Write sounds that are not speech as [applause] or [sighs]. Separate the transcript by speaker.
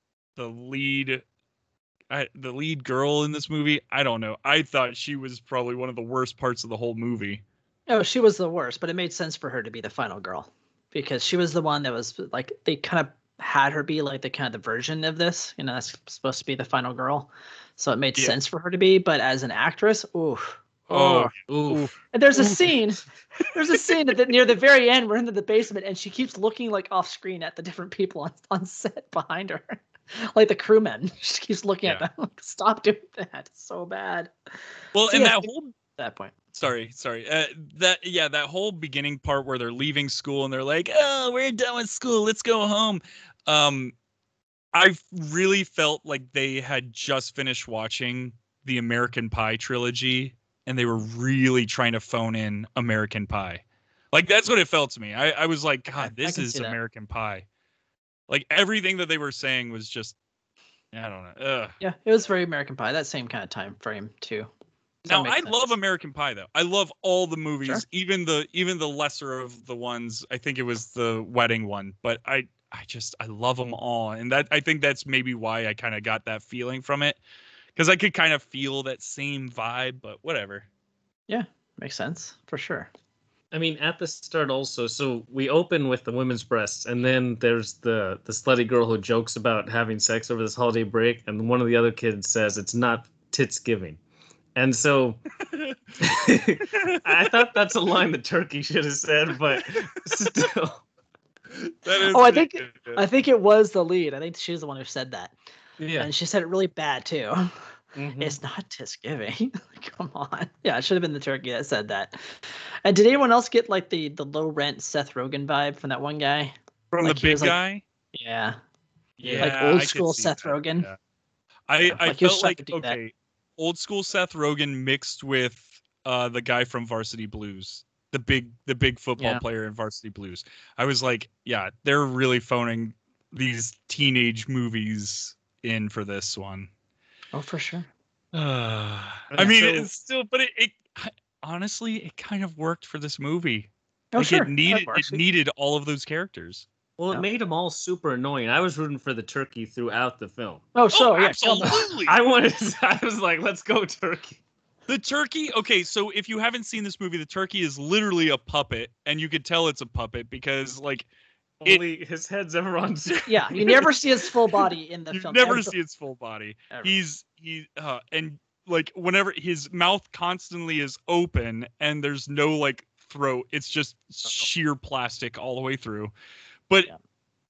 Speaker 1: the lead. I, the lead girl in this movie, I don't know. I thought she was probably one of the worst parts of the whole movie.
Speaker 2: Oh, she was the worst, but it made sense for her to be the final girl because she was the one that was like they kind of had her be like the kind of the version of this. You know, that's supposed to be the final girl, so it made
Speaker 1: Yeah.
Speaker 2: sense for her to be. But as an actress, oof.
Speaker 1: Oh,
Speaker 3: Oof.
Speaker 2: And there's a scene. There's a scene that near the very end. We're into the basement, and she keeps looking like off screen at the different people on, on set behind her, [laughs] like the crewmen. [laughs] She keeps looking at them. [laughs] Like, stop doing that. It's so bad.
Speaker 1: well,
Speaker 2: So
Speaker 1: and
Speaker 2: yeah,
Speaker 1: that whole
Speaker 2: At that point.
Speaker 1: sorry sorry uh, that yeah that whole beginning part where they're leaving school and they're like oh we're done with school let's go home um i really felt like they had just finished watching the american pie trilogy and they were really trying to phone in american pie like that's what it felt to me i, I was like god this is american pie like everything that they were saying was just i don't know Ugh.
Speaker 2: Yeah, it was very American Pie. That same kind of time frame too. So it
Speaker 1: Now
Speaker 2: makes
Speaker 1: I love. American Pie though. I love all the movies,
Speaker 2: Sure.
Speaker 1: even the even the lesser of the ones. I think it was the wedding one, but I I just I love them all, and that I think that's maybe why I kind of got that feeling from it, because I could kind of feel that same vibe. But whatever.
Speaker 2: Yeah, makes sense for sure.
Speaker 3: I mean, at the start also, so we open with the women's breasts, and then there's the the slutty girl who jokes about having sex over this holiday break, and one of the other kids says it's not tits giving, and so [laughs] I thought that's a line that Turkey should have said, but still,
Speaker 1: That is
Speaker 2: Oh, I think-
Speaker 1: pretty good.
Speaker 2: I think it was the lead. I think she's the one who said that,
Speaker 3: yeah.
Speaker 2: and she said it really bad too.
Speaker 3: Mhm.
Speaker 2: It's not Tisgiving. [laughs] Come on. Yeah, it should have been the turkey that said that. And did anyone else get like the the low rent Seth Rogen vibe from that one guy?
Speaker 1: from
Speaker 2: like
Speaker 1: the big
Speaker 2: was, like-
Speaker 1: guy.
Speaker 2: Yeah.
Speaker 1: Yeah, Like
Speaker 2: old
Speaker 1: I
Speaker 2: school Seth
Speaker 1: that,
Speaker 2: Rogen.
Speaker 1: yeah. I
Speaker 2: Yeah,
Speaker 1: I
Speaker 2: like he
Speaker 1: felt like
Speaker 2: to do that.
Speaker 1: Okay, old school Seth Rogen mixed with uh the guy from Varsity Blues, the big the big football
Speaker 2: Yeah.
Speaker 1: player in Varsity Blues. I was like, yeah, they're really phoning these teenage movies in for this one.
Speaker 2: Oh, for sure. [sighs]
Speaker 1: Uh, I mean,
Speaker 3: so-
Speaker 1: it's still, but it, it honestly, it kind of worked for this movie.
Speaker 2: Oh,
Speaker 1: like
Speaker 2: sure.
Speaker 1: it needed it needed all of those characters.
Speaker 3: Well, it
Speaker 2: Yeah.
Speaker 3: made them all super annoying. I was rooting for the turkey throughout the film.
Speaker 2: Oh, so
Speaker 1: oh,
Speaker 2: yeah. kill them.
Speaker 1: absolutely.
Speaker 3: I wanted. [laughs] I was like, "Let's go, turkey."
Speaker 1: The turkey, okay, so if you haven't seen this movie, the turkey is literally a puppet, and you could tell it's a puppet because, like, It-
Speaker 3: Only his head's ever on screen.
Speaker 2: Yeah, you never see his full body in [laughs] the
Speaker 1: you
Speaker 2: film.
Speaker 1: You never
Speaker 2: ever.
Speaker 1: see its full body.
Speaker 2: Ever.
Speaker 1: He's he uh, and like whenever his mouth constantly is open and there's no like throat, it's just sheer plastic all the way through. But
Speaker 2: Yeah.